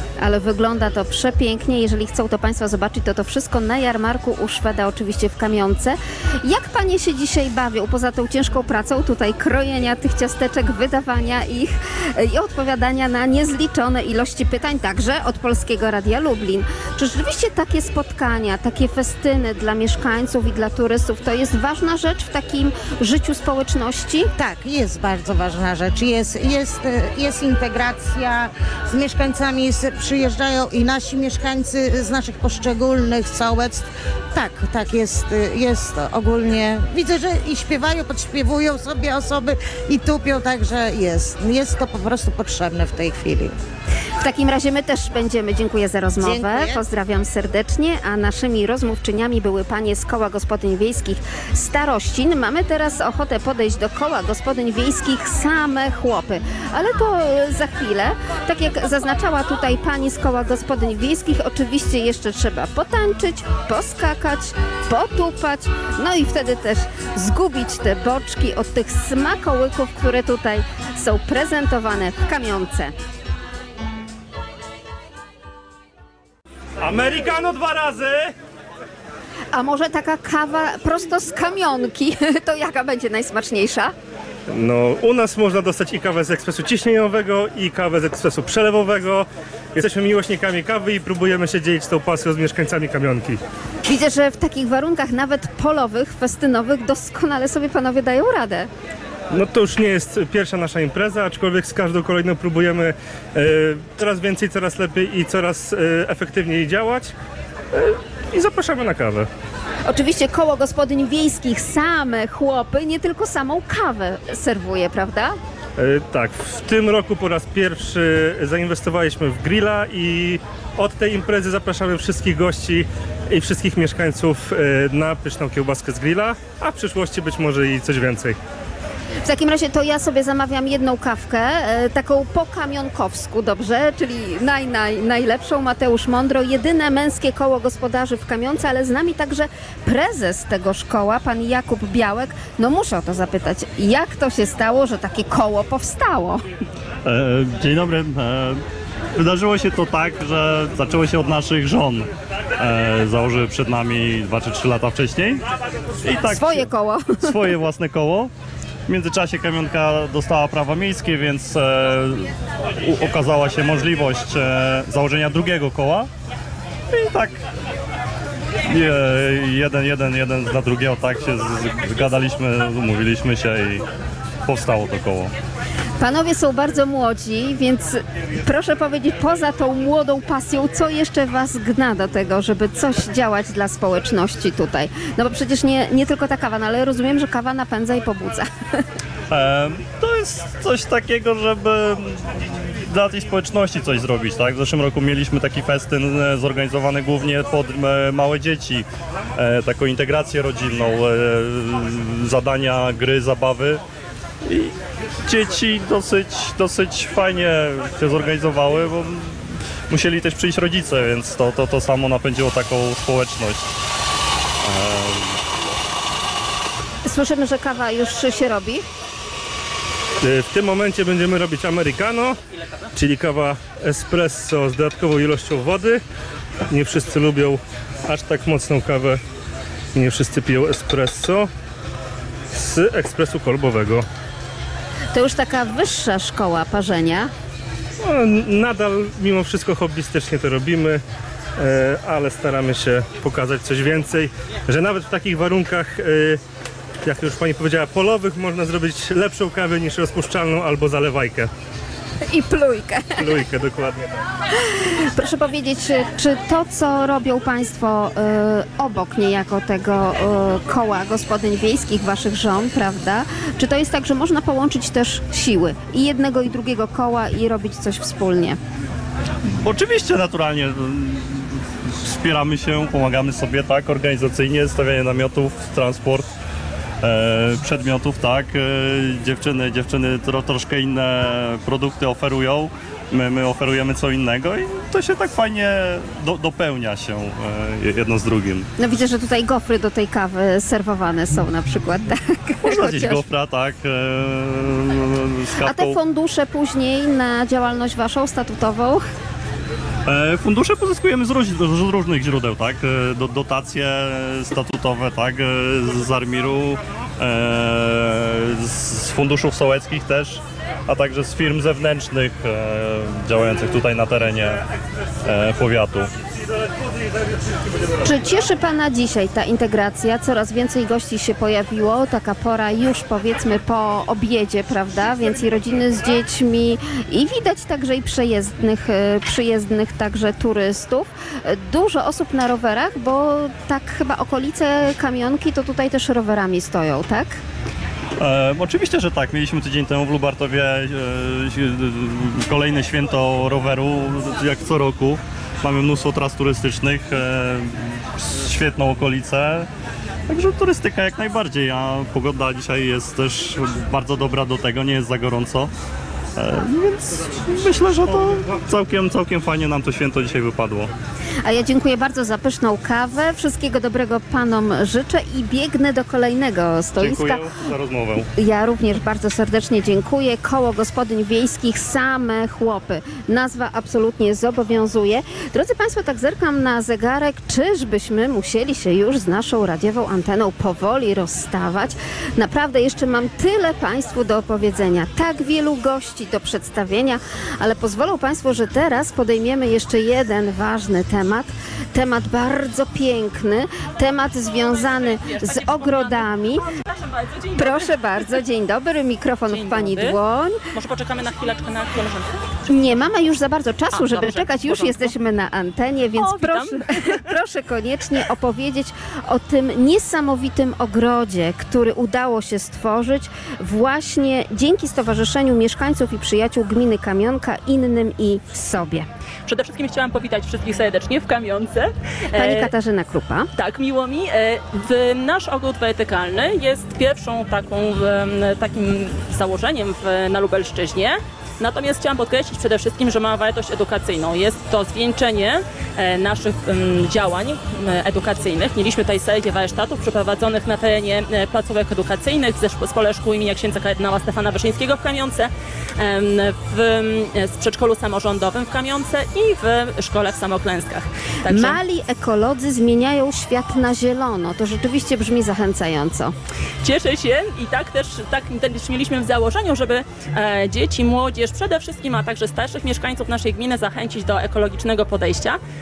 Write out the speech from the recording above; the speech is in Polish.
Ale wygląda to przepięknie. Jeżeli chcą to Państwo zobaczyć, to to wszystko na jarmarku u Szweda, oczywiście w Kamionce. Jak Panie się dzisiaj bawią, poza tą ciężką pracą, tutaj krojenia tych ciasteczek, wydawania ich e, i odpowiadania na niezliczone ilości pytań, także od Polskiego Radia Lublin. Czy rzeczywiście takie spotkania, takie festyny dla mieszkańców i dla turystów to jest ważna rzecz w takim życiu społeczności? Tak, jest bardzo ważna rzecz. Jest, jest, e, jest integracja z mieszkańcami, z, przyjeżdżają i nasi mieszkańcy z naszych poszczególnych sołectw. Tak, tak jest, e, jest ogólnie. Widzę, że i śpiewają, podśpiewują sobie osoby i tupią, także jest. Jest to po prostu potrzebne w tej chwili. W takim razie my też będziemy. Dziękuję za rozmowę. Dziękuję. Pozdrawiam serdecznie. A naszymi rozmówczyniami były panie z Koła Gospodyń Wiejskich Starościn. Mamy teraz ochotę podejść do Koła Gospodyń Wiejskich same chłopy. Ale to e, za chwilę. Tak jak zaznaczała tutaj pani z Koła Gospodyń Wiejskich, oczywiście jeszcze trzeba potańczyć, poskakać, potupać, no i wtedy też zgubić te boczki od tych smakołyków, które tutaj są prezentowane w kamionce. Americano dwa razy. A może taka kawa prosto z kamionki, to jaka będzie najsmaczniejsza? No, u nas można dostać i kawę z ekspresu ciśnieniowego, i kawę z ekspresu przelewowego. Jesteśmy miłośnikami kawy i próbujemy się dzielić tą pasją z mieszkańcami kamionki. Widzę, że w takich warunkach nawet polowych, festynowych doskonale sobie panowie dają radę. No to już nie jest pierwsza nasza impreza, aczkolwiek z każdą kolejną próbujemy e, coraz więcej, coraz lepiej i coraz e, efektywniej działać. E, I zapraszamy na kawę. Oczywiście koło gospodyń wiejskich same chłopy, nie tylko samą kawę serwuje, prawda? E, Tak, w tym roku po raz pierwszy zainwestowaliśmy w grilla i od tej imprezy zapraszamy wszystkich gości i wszystkich mieszkańców e, na pyszną kiełbaskę z grilla, a w przyszłości być może i coś więcej. W takim razie to ja sobie zamawiam jedną kawkę, e, taką po kamionkowsku, dobrze? Czyli naj, naj, najlepszą, Mateusz Mądro, jedyne męskie koło gospodarzy w kamionce, ale z nami także prezes tego szkoła, pan Jakub Białek. No muszę o to zapytać, jak to się stało, że takie koło powstało? E, Dzień dobry. E, Wydarzyło się to tak, że zaczęło się od naszych żon. E, Założyły przed nami 2 czy 3 lata wcześniej. I tak Swoje koło. swoje własne koło. W międzyczasie kamionka dostała prawa miejskie, więc e, okazała się możliwość e, założenia drugiego koła. I tak je, jeden, jeden, jeden na drugiego tak się z- zgadaliśmy, umówiliśmy się i powstało to koło. Panowie są bardzo młodzi, więc proszę powiedzieć, poza tą młodą pasją, co jeszcze was gna do tego, żeby coś działać dla społeczności tutaj? No bo przecież nie, nie tylko ta kawa, no ale rozumiem, że kawa napędza i pobudza. E, To jest coś takiego, żeby dla tej społeczności coś zrobić, tak? W zeszłym roku mieliśmy taki festyn e, zorganizowany głównie pod e, małe dzieci, taką integrację rodzinną, zadania, gry, zabawy. I dzieci dosyć, dosyć fajnie się zorganizowały, bo musieli też przyjść rodzice, więc to, to, to samo napędziło taką społeczność. Słyszymy, że kawa już się robi. Y, W tym momencie będziemy robić americano, czyli kawa espresso z dodatkową ilością wody. Nie wszyscy lubią aż tak mocną kawę. Nie wszyscy piją espresso z ekspresu kolbowego. To już taka wyższa szkoła parzenia. No, nadal mimo wszystko hobbystycznie to robimy, e, ale staramy się pokazać coś więcej, że nawet w takich warunkach, e, jak już pani powiedziała, polowych można zrobić lepszą kawę niż rozpuszczalną albo zalewajkę. I plujkę. Lujkę dokładnie. Proszę powiedzieć, czy to, co robią Państwo e, obok niejako tego e, koła gospodyń wiejskich, Waszych żon, prawda? Czy to jest tak, że można połączyć też siły i jednego i drugiego koła i robić coś wspólnie? Oczywiście, naturalnie. mm, Wspieramy się, pomagamy sobie, tak, organizacyjnie, stawianie namiotów, transport. E, przedmiotów, tak. E, dziewczyny, dziewczyny tro, troszkę inne produkty oferują. My, my oferujemy co innego i to się tak fajnie do, dopełnia się e, jedno z drugim. No widzę, że tutaj gofry do tej kawy serwowane są na przykład, tak? Można Chociaż- gofra, tak, e, z A te fundusze później na działalność Waszą statutową? E, Fundusze pozyskujemy z, róż, z różnych źródeł, tak? E, Do, dotacje statutowe, tak? E, Z Armiru, z funduszów sołeckich też, a także z firm zewnętrznych działających tutaj na terenie powiatu. Czy cieszy Pana dzisiaj ta integracja? Coraz więcej gości się pojawiło, taka pora już powiedzmy po obiedzie, prawda? Więc i rodziny z dziećmi i widać także i przejezdnych, e, przyjezdnych także turystów. Dużo osób na rowerach, bo tak chyba okolice Kamionki to tutaj też rowerami stoją, tak? E, oczywiście, że tak. Mieliśmy tydzień temu w Lubartowie e, e, kolejne święto roweru, jak co roku. Mamy mnóstwo tras turystycznych, e, świetną okolicę. Także turystyka jak najbardziej, a pogoda dzisiaj jest też bardzo dobra do tego, nie jest za gorąco. E, więc myślę, że to całkiem, całkiem fajnie nam to święto dzisiaj wypadło. A ja dziękuję bardzo za pyszną kawę. Wszystkiego dobrego Panom życzę i biegnę do kolejnego stoiska. Dziękuję za rozmowę. Ja również bardzo serdecznie dziękuję. Koło Gospodyń Wiejskich Same Chłopy. Nazwa absolutnie zobowiązuje. Drodzy Państwo, tak zerkam na zegarek. Czyżbyśmy musieli się już z naszą radiową anteną powoli rozstawać? Naprawdę jeszcze mam tyle Państwu do opowiedzenia. Tak wielu gości do przedstawienia, ale pozwolą Państwo, że teraz podejmiemy jeszcze jeden ważny temat. Temat bardzo piękny, temat związany z ogrodami. Proszę bardzo, dzień dobry, mikrofon w Pani dłoń. Może poczekamy na chwileczkę na koleżankę? Nie mamy już za bardzo czasu, A, żeby dobrze, czekać. Już jesteśmy na antenie, więc O, proszę, proszę koniecznie opowiedzieć o tym niesamowitym ogrodzie, który udało się stworzyć właśnie dzięki Stowarzyszeniu Mieszkańców i Przyjaciół Gminy Kamionka innym i sobie. Przede wszystkim chciałam powitać wszystkich serdecznie w Kamionce. Pani E, Katarzyna Krupa. Tak, miło mi. E, W, nasz ogród wertykalny jest pierwszą taką, takim założeniem w, na Lubelszczyźnie. Natomiast chciałam podkreślić przede wszystkim, że ma wartość edukacyjną. Jest to zwieńczenie e, naszych em, działań em, edukacyjnych. Mieliśmy tutaj serię warsztatów przeprowadzonych na terenie e, placówek edukacyjnych ze szko- Zespole Szkół imienia księdza kardynała Stefana Wyszyńskiego w Kamionce, w w przedszkolu samorządowym w Kamionce i w szkole w Samoklęskach. Także- Mali ekolodzy zmieniają świat na zielono. To rzeczywiście brzmi zachęcająco. Cieszę się i tak też, tak też mieliśmy w założeniu, żeby e, dzieci, młodzież, przede wszystkim, a także starszych mieszkańców naszej gminy zachęcić do ekologicznego podejścia.